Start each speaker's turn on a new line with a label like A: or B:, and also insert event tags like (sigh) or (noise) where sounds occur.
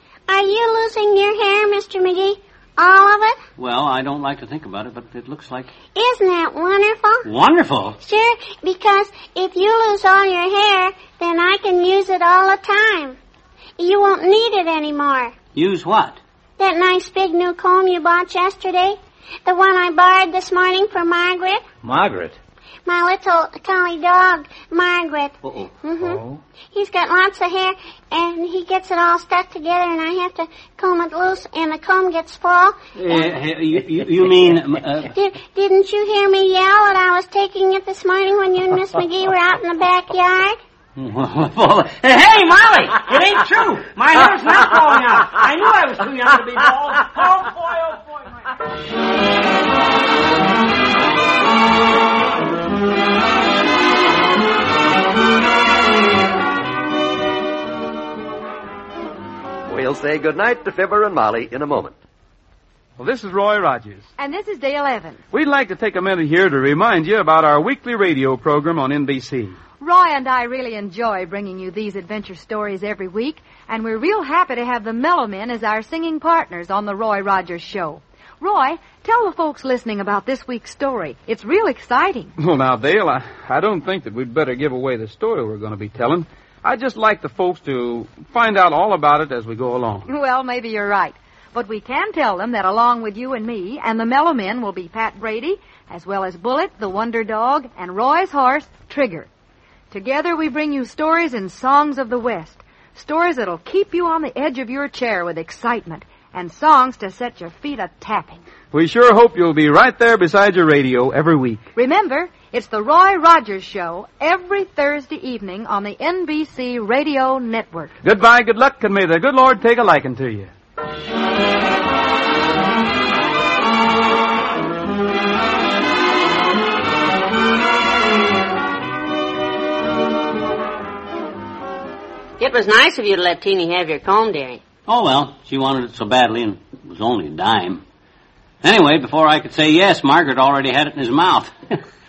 A: are you losing your hair, Mr. McGee? All of it?
B: Well, I don't like to think about it, but it looks like
A: Isn't that wonderful?
B: wonderful.
A: Sure, because if you lose all your hair, then I can use it all the time. You won't need it anymore.
B: Use what?
A: That nice big new comb you bought yesterday, the one I borrowed this morning for Margaret,
C: Margaret.
A: my little collie dog, Margaret.
B: Uh-oh.
A: hmm
C: Oh.
A: He's got lots of hair, and he gets it all stuck together, and I have to comb it loose, and the comb gets full.
B: Uh, you, you, you mean... um, Uh, (laughs)
A: Did, didn't you hear me yell when I was taking it this morning when you and Miss McGee were out in the backyard?
B: hey, Molly! It ain't true! My hair's not falling out! I knew I was too young to be bald. Oh, boy, oh, boy, my...
D: We'll say goodnight to Fibber and Molly in a moment.
E: Well, this is Roy Rogers.
F: And this is Dale Evans.
E: We'd like to take a minute here to remind you about our weekly radio program on NBC.
F: Roy and I really enjoy bringing you these adventure stories every week, and we're real happy to have the Mellow Men as our singing partners on the Roy Rogers Show. Roy, tell the folks listening about this week's story. It's real exciting.
E: Well, now, Dale, I, I don't think that we'd better give away the story we're going to be telling. I'd just like the folks to find out all about it as we go along.
F: Well, maybe you're right. But we can tell them that along with you and me and the Mellow Men will be Pat Brady, as well as Bullet, the Wonder Dog, and Roy's horse, Trigger. Together we bring you stories and songs of the West. Stories that'll keep you on the edge of your chair with excitement, and songs to set your feet a tapping.
E: We sure hope you'll be right there beside your radio every week.
F: Remember, it's the Roy Rogers Show every Thursday evening on the NBC Radio Network.
E: Goodbye, good luck, and may the good Lord take a liking to you.
G: It was nice of you to let Teeny have your comb, dearie.
B: Oh, well, she wanted it so badly, and it was only a dime. Anyway, before I could say yes, Margaret already had it in his mouth. (laughs) have